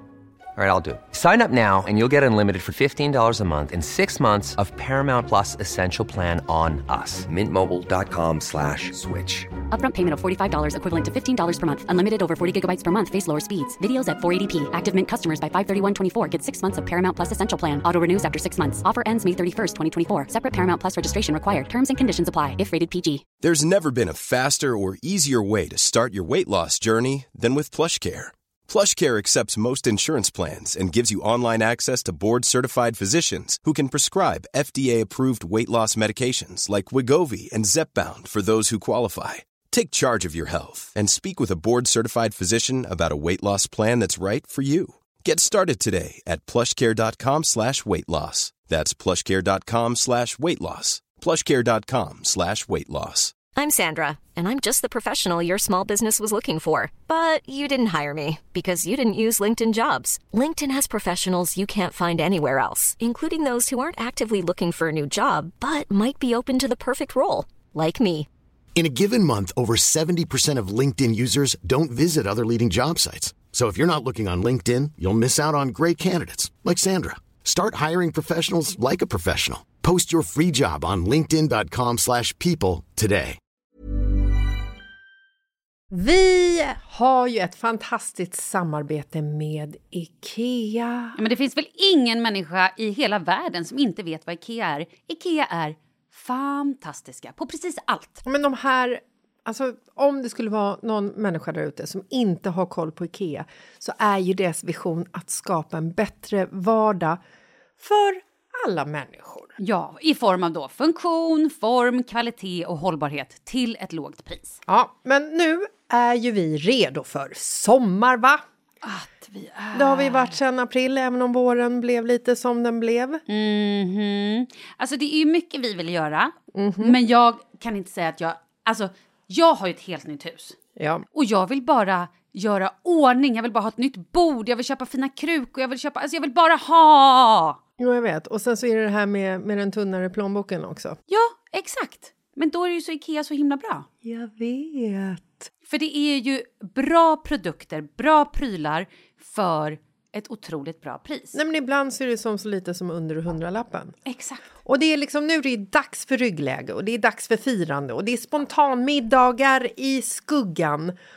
All right, I'll do it. Sign up now and you'll get unlimited for $15 a month in six months of Paramount Plus Essential Plan on us. Mintmobile.com slash switch. Upfront payment of $45 equivalent to $15 per month. Unlimited over 40 gigabytes per month. Face lower speeds. Videos at 480p. Active Mint customers by 531.24 get six months of Paramount Plus Essential Plan. Auto renews after six months. Offer ends May 31st, 2024. Separate Paramount Plus registration required. Terms and conditions apply if rated PG. There's never been a faster or easier way to start your weight loss journey than with PlushCare. PlushCare accepts most insurance plans and gives you online access to board-certified physicians who can prescribe FDA-approved weight loss medications like Wigovi and Zepbound for those who qualify. Take charge of your health and speak with a board-certified physician about a weight loss plan that's right for you. Get started today at plushcare.com slash weight loss. That's plushcare.com slash weight loss. plushcare.com slash weight loss. I'm Sandra, and I'm just the professional your small business was looking for. But you didn't hire me because you didn't use LinkedIn jobs. LinkedIn has professionals you can't find anywhere else, including those who aren't actively looking for a new job but might be open to the perfect role, like me. In a given month, over 70% of LinkedIn users don't visit other leading job sites. So if you're not looking on LinkedIn, you'll miss out on great candidates like Sandra. Start hiring professionals like a professional. Post your free job on linkedin.com/people today. Vi har ju ett fantastiskt samarbete med IKEA. Ja, men det finns väl ingen människa i hela världen som inte vet vad IKEA är. IKEA är fantastiska på precis allt. Men de här, alltså om det skulle vara någon människa där ute som inte har koll på IKEA så är ju deras vision att skapa en bättre vardag för alla människor. Ja, i form av då funktion, form, kvalitet och hållbarhet till ett lågt pris. Ja, men nu är ju vi redo för sommar, va? Att vi är... Det har vi varit sedan april, även om våren blev lite som den blev. Mhm. Alltså det är ju mycket vi vill göra, men jag kan inte säga att jag... Alltså, jag har ju ett helt nytt hus. Ja. Och jag vill bara göra ordning, jag vill bara ha ett nytt bord, jag vill köpa fina krukor, jag vill köpa... Alltså jag vill bara ha! Jo, jag vet. Och sen så är det det här med, med den tunnare plånboken också. Ja, exakt. Men då är ju så Ikea så himla bra. Jag vet. För det är ju bra produkter, bra prylar för ett otroligt bra pris. Nej, men ibland så är det som så lite som under hundralappen. Exakt. Och det är liksom, nu är det dags för ryggläge och det är dags för firande och det är spontanmiddagar i skuggan